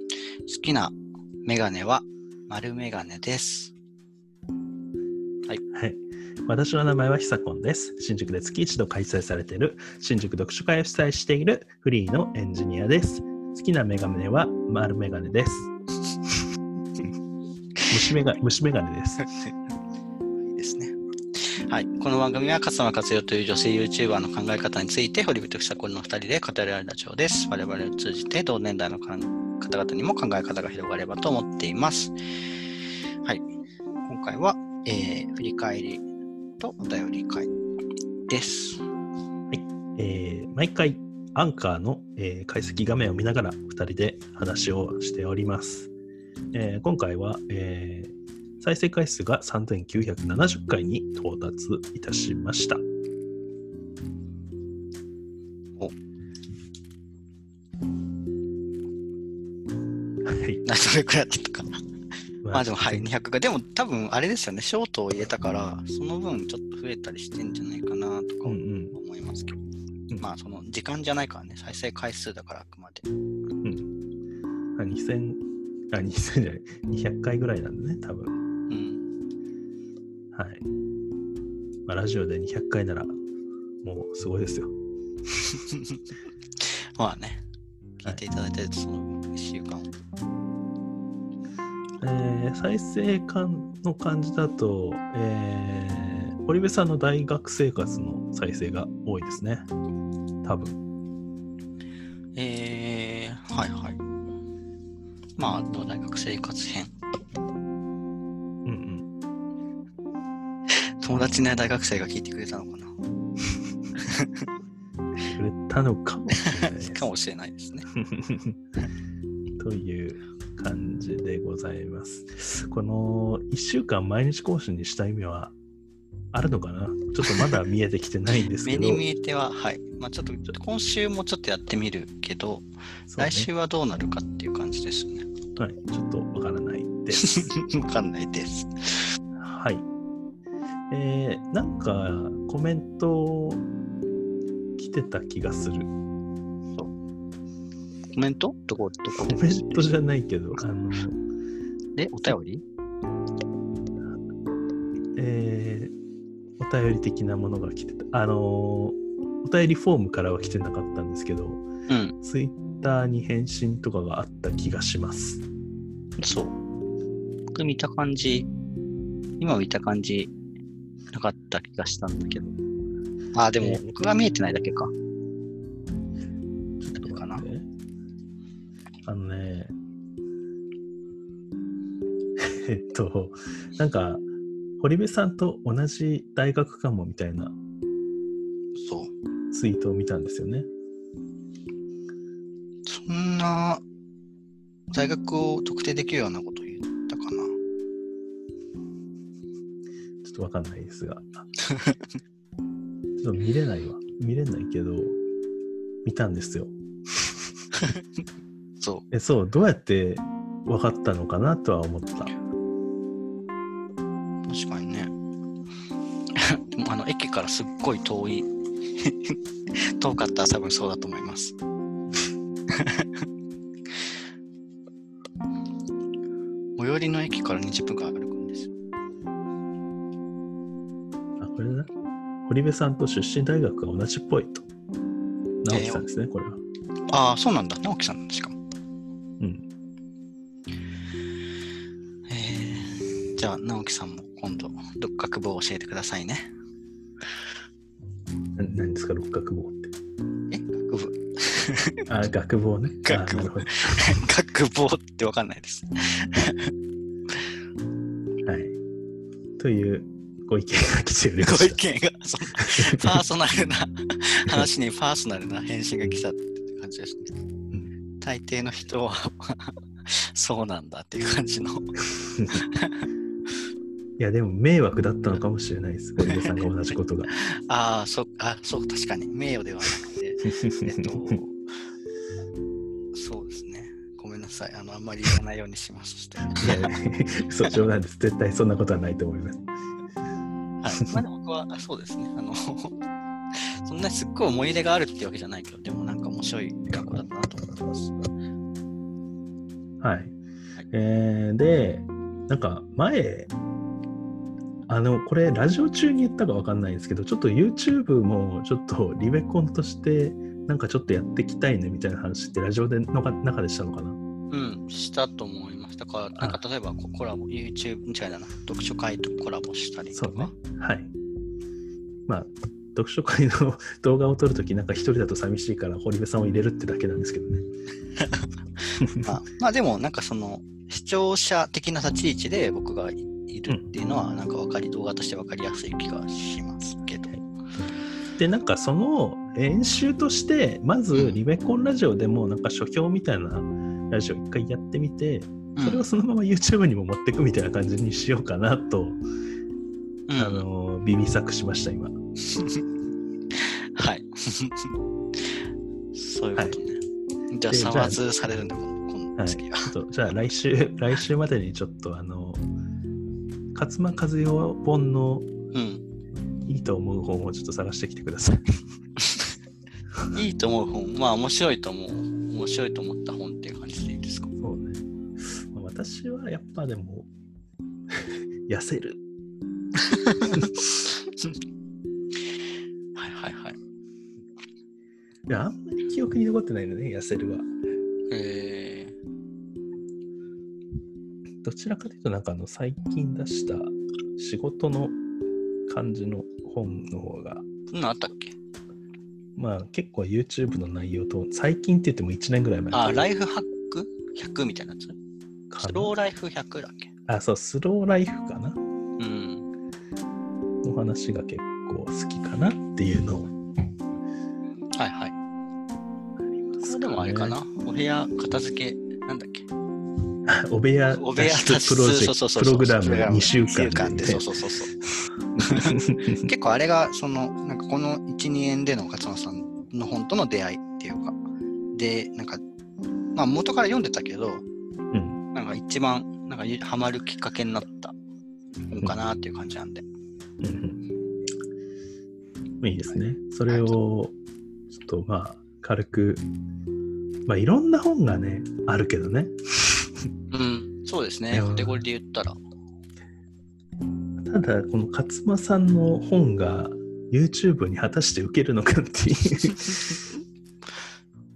好きなメガネは丸メガネです。はい。私の名前はひさこんです。新宿で月一度開催されている新宿読書会を主催しているフリーのエンジニアです。好きなメガネは丸メガネです。虫メガ虫メガネです。はい。この番組は勝間勝代という女性 YouTuber の考え方について、堀部と久子の2人で語り合うラジオです。我々を通じて同年代の方々にも考え方が広がればと思っています。はい。今回は、えー振り返りとお便り会です。はいえー毎回アンカーの、えー解析画面を見ながら2人で話をしております。えー今回は、えー再生回数が3970回に到達いたしました。おはい。などれくらいだったかな。ままあでも、はい、200が。でも多分あれですよね、ショートを入れたから、その分ちょっと増えたりしてんじゃないかなとかうんうん。思いますけど。うんまあその時間じゃないからね、再生回数だからあくまで。あ2000、あ、2000じゃない、200回ぐらいなんでね、多分。うん。はい。まあ、ラジオで200回なら、もうすごいですよ。まあね、聞いていただいてるとその1週間。えー再生感の感じだと、えー、堀部さんの大学生活の再生が多いですね。多分。えー、はいはい。まあ、あと大学生活編。友達ね、大学生が聞いてくれたのかな？くれたのかもしれないです。かもしれないですね。という感じでございます。この1週間毎日更新にした意味はあるのかな？ちょっとまだ見えてきてないんですけど。目に見えては、はい。まあちょっと、今週もちょっとやってみるけど、ね来週はどうなるかっていう感じですね。はい、ちょっとわからないです。わかんないです。はい。えー、なんかコメント来てた気がする。コメント？どこ、どこ？コメントじゃないけど、あの、で、お便り？えー、お便り的なものが来てた。あのー、お便りフォームからは来てなかったんですけど、うん。ツイッターに返信とかがあった気がします。そう。僕見た感じ、今見た感じ、なかった気がしたんだけど。ああ、でもえー僕が見えてないだけか。ちょっとかな？あのね、えっと、なんか、堀部さんと同じ大学かもみたいなそう。ツイートを見たんですよね。そんな、大学を特定できるようなとわかんないですが。ちょっと見れないわ。見れないけど、見たんですよ。そえ、そう、どうやって分かったのかなとは思った。う。確かにね。でも、あの、駅からすっごい遠い、遠かったら多分そうだと思います。最寄りの駅から20分間歩堀部さんと出身大学が同じっぽいと。直樹さんですね、これは。ああ、そうなんだ。直樹さんしかも。うん。えー、じゃあ、直樹さんも今度、独学部を教えてくださいね。な何ですか、六角棒って。え 学部。あ、学棒ね。学 部学部ってわかんないです。はい。というご意見が来ておりまご意。見が、パーソナルな話にパーソナルな返信が来たって感じですね。ん大抵の人は そうなんだっていう感じの。いや、でも迷惑だったのかもしれないです。堀部さんが同じことが。ああ、そう、あそう、確かに。名誉ではなくて、えっと、そうですね。ごめんなさい。あの、あんまり言わないようにします。そしていや、嘘冗談です。絶対そんなことはないと思います。まあでも僕は、あそうですね。あの、そんなにすっごい思い入れがあるっていうわけじゃないけど、でもなんか面白い学校だったなと思ってます。はい。えー、で、なんか前、あの、これラジオ中に言ったかわかんないんですけど、ちょっと YouTube もちょっとリベコンとして、なんかちょっとやっていきたいねみたいな話ってラジオでのか中でしたのかな？うん、したと思いましたから、なんか例えばこコラボ、YouTube みたいだな、読書会とコラボしたりそうね。はい。まあ、読書会の 動画を撮るとき、なんか一人だと寂しいから、堀部さんを入れるってだけなんですけどね。まあ、まあでもなんかその視聴者的な立ち位置で僕がいいるっていうのはなんか分かり動画として分かりやすい気がしますけど。で、なんかその演習として、まずリベコンラジオでも、なんか書評みたいなラジオ一回やってみて、それをそのまま YouTube にも持っていくみたいな感じにしようかなと、うんあの、ビビ作しました、今。はい。そういうことね。じゃあ、でじゃあサワズされるんだ、このこのはい。次は。ちょっと、じゃあ来週、来週までにちょっと、あの、勝間和代本のうん。いいと思う本をちょっと探してきてください。いいと思う本、まあ面白いと思う。面白いと思った本っていう感じ私はやっぱでも、痩せる。はいはいはい。いや、あんまり記憶に残ってないのね、痩せるは。えどちらかというと、なんかあの、最近出した仕事の感じの本の方が、ー、そんなんあったっけ？まあ結構 YouTube の内容と、最近って言っても1年ぐらい前あ、ライフハック ?100 みたいなやつ？かスローなライフ100だっけ？あ、そう、スローライフかな？うん。の話が結構好きかなっていうのを。はいはい。ありまそれでもあれかなお部屋片付け、なんだっけ？お部屋お部屋脱出プロジェクトプログラム2週間で。で、そうそうそうそう。結構あれが、その、なんかこの1、2年での勝間さんの本との出会いっていうか、で、なんか、まあ元から読んでたけど、うんなんか一番、なんかハマるきっかけになった本かなっていう感じなんで。うんうんいいですね。それを、ちょっとまあ、軽く、まあ、いろんな本がね、あるけどね。うん、そうですね。カテゴリーで言ったら。ただ、この勝間さんの本が YouTube に果たして受けるのかっていう、